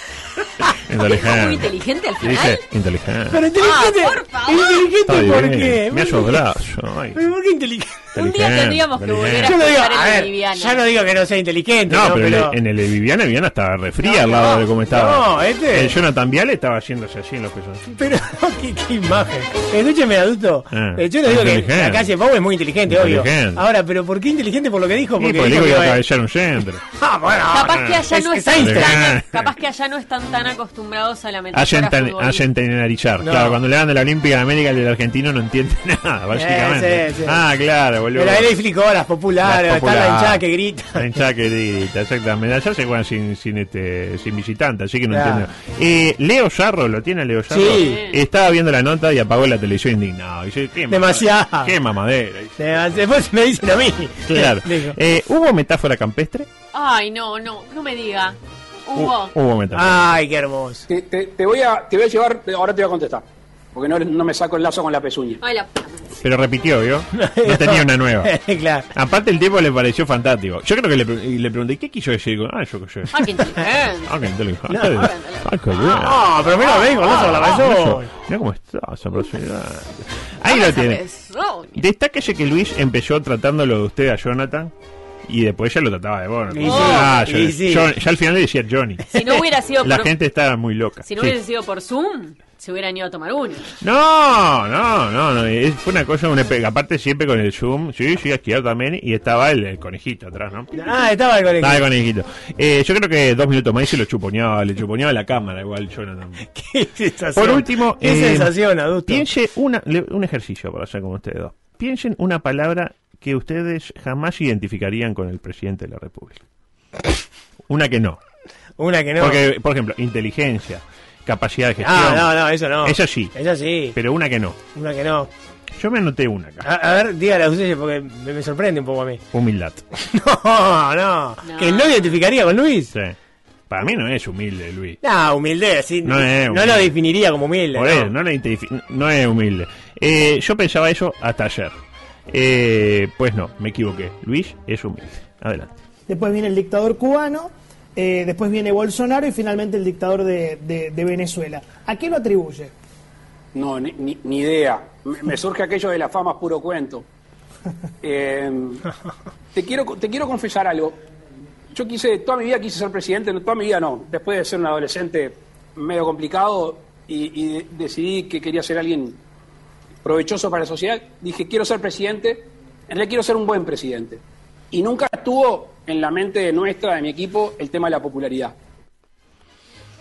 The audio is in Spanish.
¿Es muy inteligente. inteligente al Le final? dice, inteligente. pero inteligente, Ah, por favor. inteligente, Está ¿por bien, qué? Me ha sobrado. Ay, Pero ¿Por qué inteligente? Un día inteligente, tendríamos que volver inteligente. Yo no digo, pensar en a la ver, liviana. ya no digo que no sea inteligente, No, ¿no? pero, pero, en el de Viviana, Viviana estaba refría al No, lado no, de cómo estaba. no, este- El Jonathan Viale estaba haciéndose así en los pezones. pero, ¿qué, qué imagen. Escúcheme, adulto. Ah, eh, yo no digo que inteligente. la calle Pau es muy inteligente, Inteligente. obvio. Ahora, pero ¿por qué inteligente por lo que dijo? Y Porque por el dijo hijo que iba a iba a- cabellar un centro. Ah, bueno, Capaz que allá es- no es están tan, Einstein. capaz que allá no están tan acostumbrados a la A metáfora centen- a futbolística. centenarizar. No. Eh, Claro, cuando le dan de la Olímpica de América, el del argentino no entiende nada, básicamente. sí, sí. Ah, claro, boludo. Pero él explicó las populares, Las está la populares. hinchada que grita. La hinchada que grita, exactamente. Allá se juegan sin, sin, este, sin visitante, así que no Claro. entiendo. Eh, Leo Sarro, ¿lo tiene Leo Sarro? Sí. Estaba viendo la nota y apagó la televisión indignado. Dice, qué mamadera, Demasiado. Qué mamadera. Dice, Eh, Después me dicen a mí. Claro. Digo, Eh, ¿Hubo metáfora campestre? Ay, no, no, no me diga. Hugo, Hubo metáfora. Ay, qué hermoso. Te, te- te voy a, te voy a llevar, ahora te voy a contestar, porque no, no me saco el lazo con la pezuña. ay la puta madre. Ah. Pero repitió, ¿vio? No tenía una nueva. claro. Aparte el tipo le pareció fantástico. Yo creo que le, pre- y le pregunté, ¿qué quiso decir? con- Ah, yo qué sé. Ay, qué inteligente. Ah, qué inteligente. No. Ah, qué bien. No, pero mira, ve con eso la oh. Eso, besó. Mira cómo está esa personalidad. Ahí lo Esa tiene. persona. Destáquese que Luis empezó tratándolo de usted a Jonathan y después ya lo trataba de Bono. Y sí, Ah, y yo- sí. yo- ya al final le decía Johnny. Si no hubiera sido La por, gente está muy loca. si no Sí. hubiera sido por Zoom, se hubieran ido a tomar uno. No, no, no, no, es- fue una cosa, una espe- aparte siempre con el zoom, sí, sí, esquiar también, y estaba el, el conejito atrás, ¿no? Ah, estaba el Estaba el colegio. conejito. Eh, yo creo que dos minutos más y se lo chuponeaba, le chuponeaba la cámara igual Jonathan. Qué sensación. Por último, qué eh, sensación, adulto. Piense una, le- un ejercicio para hacer con ustedes dos. Piensen una palabra que ustedes jamás identificarían con el presidente de la República. Una que no. Una que no. Porque, por ejemplo, inteligencia, capacidad de gestión. Ah, no, no, eso no. Eso sí. Eso sí. Pero una que no. Una que no. Yo me anoté una acá. A, a ver, dígale a ustedes porque me, me sorprende un poco a mí. Humildad. No, no. No. Que no identificaría con Luis. Sí. Para mí no es humilde, Luis. No, humildad, sí. No es humilde. lo definiría como humilde. Por no. eso, no, la identifi- no es humilde. Eh, yo pensaba eso hasta ayer. Eh, pues no, me equivoqué. Luis es humilde. Adelante. Después viene el dictador cubano, eh, después viene Bolsonaro y finalmente el dictador de, de- de Venezuela. ¿A qué lo atribuye? No, ni, ni- ni idea. Me, me surge aquello de la fama es puro cuento. Eh, te, quiero, te quiero confesar algo. Yo quise, toda mi vida quise ser presidente, no, toda mi vida no. Después de ser un adolescente medio complicado y, y decidí que quería ser alguien provechoso para la sociedad, dije, quiero ser presidente, en realidad quiero ser un buen presidente. Y nunca estuvo en la mente nuestra, de mi equipo, el tema de la popularidad.